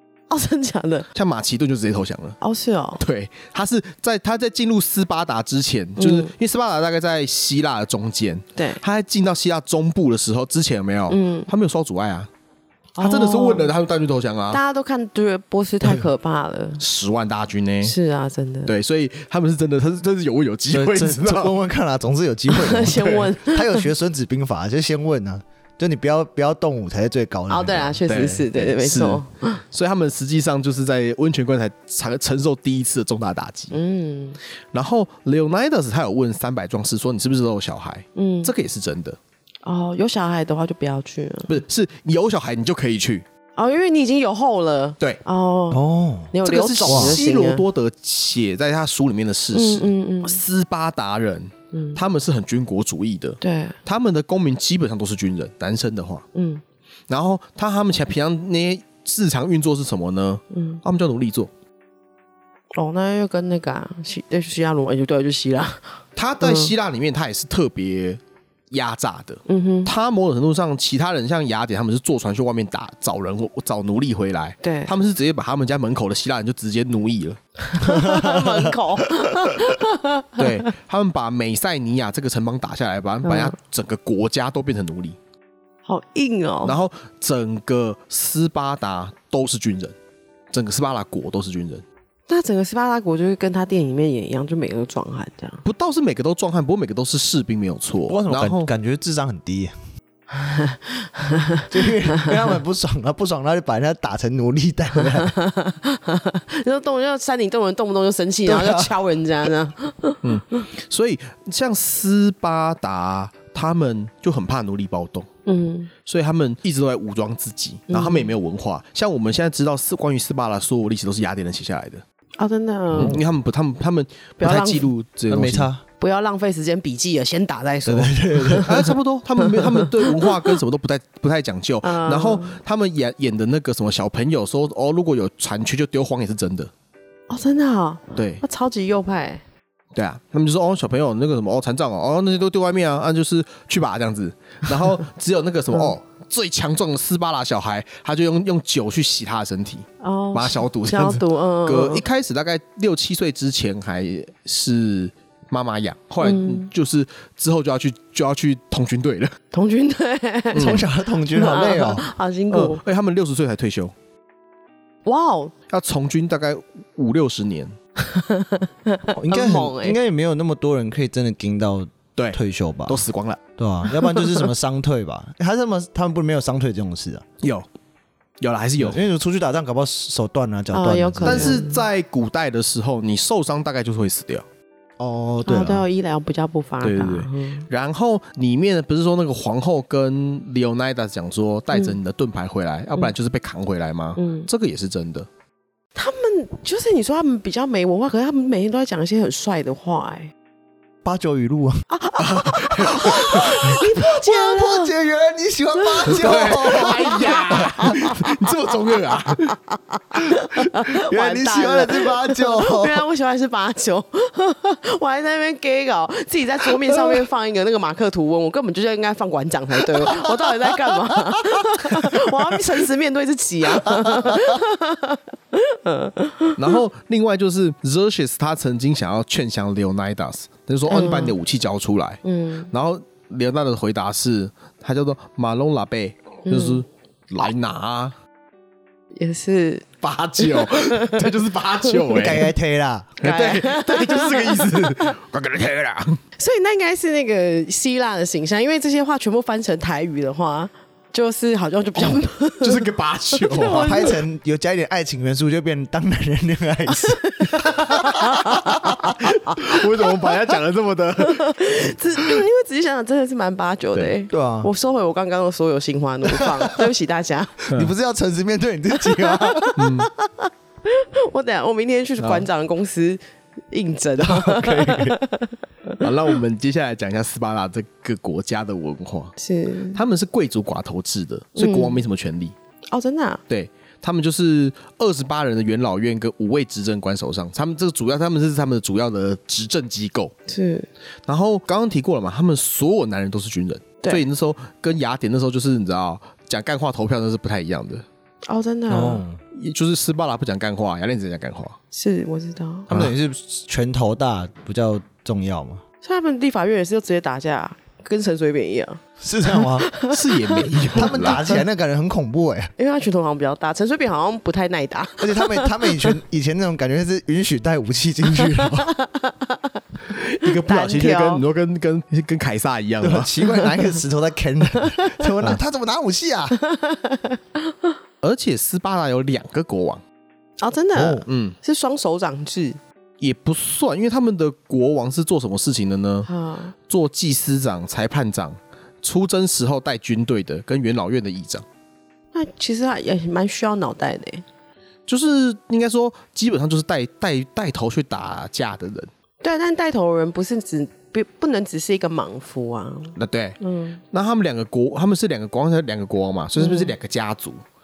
哦，真的假的？像马其顿就直接投降了。哦，是哦，对，他是在他在进入斯巴达之前，就是、因为斯巴达大概在希腊的中间，对，他在进到希腊中部的时候，之前有没有？嗯他没有受到阻碍啊，他真的是问了，他就带去投降大啊，家都看觉得波斯太可怕了。十万大军呢、是啊，真的。对，所以他们是真的，他是真是有有机会，这你知道这问吗？问看啦、总是有机会的。 先问他有学《孙子兵法》，就先问啊，就你不要不要动武才是最高的。哦，对啊，，确对实是，对对，没是错。所以他们实际上就是在温泉关才才承受第一次的重大打击。嗯然后 Leonidas 他有问三百壮士说：“你是不是都有小孩？”嗯这，个也是真的，哦，有小孩的话就不要去了。不是是有小孩你就可以去。哦，因为你已经有后了。对，哦，哦，你有这个留是种就希行罗了。多德写在他书里面的事啊嗯实。嗯嗯，斯巴达人嗯他们是很军国主义的，对，他们的公民基本上都是军人，男生的话。嗯然后他他们前平常那些日常运作是什么呢？嗯，他们叫奴隶做。哦，那又跟那个啊希，对，希腊罗，哎，对，就希腊。他在希腊里面，他也是特别压榨的。嗯哼，他某种程度上，其他人像雅典，他们是坐船去外面打找人或找奴隶回来， 对，他们是直接把他们家门口的希腊人就直接 奴役了。 门口，对他们把美塞尼亚这个城邦打下来，把嗯把人家整个国家都变成奴隶，好硬哦。然后整个斯巴达都是军人，整个斯巴达国都是军人。那整个斯巴达国就是跟他电影里面演一样，就每个都壮汉这样。不倒是每个都壮汉，不过每个都是士兵，没有错。哦我为什么然后感感觉智商很 低？就因为因为他们不爽啊，不爽他就把人家打成奴隶带回来。你说动不动山顶洞人动不动就生气，然后就敲人家这样。所以像斯巴达，他们就很怕奴隶暴动，嗯所以他们一直都在武装自己，然后他们也没有文化。像我们现在知道是关于斯巴达所有历史都是雅典人写下来的，啊，真的、嗯、因为他们不，他们他们不不要太浪记录这些那东 没西，差，不要浪费时间笔记了，先打再说。啊，差不 多，他们没有，他们对文化跟什么都不太不太讲究。嗯然后他们演演的那个什么小朋友说，哦，如果有产区就丢荒也是真的，哦，真的、哦，对他超级右派、对啊，他们就说哦，小朋友那个什么哦，残障哦，哦那些都丢外面啊，啊就是去吧这样子。然后只有那个什么 哦，最强壮的斯巴达小孩，他就用用酒去洗他的身体，哦，把他消毒这样消子。毒，嗯，哥一开始大概六七岁之前还是妈妈养，后来嗯就是之后就要去就要去童军队了。 童军队，。从小的统军好累哦 好辛嗯苦，，而且他们六十岁才退休，哇哦，要从军大概五六十年。应该很猛很欸应该也没有那么多人可以真的盯到对退休吧都？死光了。对 啊，要不然就是什么伤退吧。还是什么他们不是没有伤退这种事啊？有，有了还是有因。嗯为你出去打仗，搞不好手断啊、脚断啊哦之类的，有可能但是在古代的时候，你受伤大概就是会死掉。哦，对啊，对啊哦，医疗比较不发达，对对对嗯然后里面不是说那个皇后跟 Leonidas 讲说，带着你的盾牌回来，要不然就是被扛回来吗？嗯，这个也是真的。他们就是你说他们比较没文化，可是他们每天都在讲一些很帅的 话、哎，八九语 录啊。你破解了，解原来你喜欢八 九哎呀， 你这么中二啊！原来你喜欢的是八 九。哦原来我喜欢是八九， 我还在那边 gay 搞，自己在桌面上面放一个那个马克吐温，我根本就应该放馆长才对，我到底在干嘛？ 我要诚实面对自己啊！然后另外就是 Xerxes 他曾经想要劝降 Leonidas，他就说：“哦，你把你的武器交出来。”嗯，然后 Leonidas 的回答是，他叫做马龙拉贝，就是来拿啊 也是八 九，这就是八 九你改哎，改推啦，对对，就是这个意 思，我给你啊贴了。所以那应该是那个希腊的形象，因为这些话全部翻成台语的话，就是好像就比较、 就是个八九 啊、把拍成有加一点爱情元素，就变当男人恋爱 时。为什么把人家讲的这么的？ 只因为仔细想想真的是蛮八九的、欸。对啊我收回我刚刚的所有心花怒 放，对不起大家。你不是要诚实面对你自己吗？我等下我明天去馆长的公司应征 啊。好，那我们接下来讲一下斯巴达这个国家的文化。是他们是贵族寡头制的，所以国王没什么权利。哦，真的啊、对他们就是二十八人的元老院跟五位执政官手上，他们这个主要他们是他们的主要的执政机构。是然后刚刚提过了嘛，他们所有男人都是军人，对所以那时候跟雅典那时候就是你知道讲干话投票那是不太一样的，哦，真的啊、 哦，也就是斯巴达不讲干话，雅典只讲干 话。是我知道。他们等于是拳头大比较重要嘛？所以他们立法院也是就直接打架，跟陈水扁一样， 是这样吗？，是也没有他们打起来那感觉很恐怖哎、因为他拳头好像比较大，陈水扁好像不太耐打。 而且他们他们以前以前那种感觉是允许带武器进去 的，一个不小心就单挑跟你说跟跟跟凯撒一样对吧？嘛。奇怪，拿一个石头在 砍人，怎么拿他怎么拿武器啊？ 而且斯巴达有两个国王，哦，真的啊、哦嗯，是双手掌制也不算，因为他们的国王是做什么事情的呢？啊。做祭司长、裁判长，出征时候带军队的，跟元老院的议长。那其实他也蛮需要脑袋的耶。就是应该说，基本上就是带带带头去打架的人。对，啊但带头人不是只不不能只是一个莽夫啊。那对，嗯，嗯那他们两个国，他们是两个国王，两个国王嘛，所以是不是两个家族？哦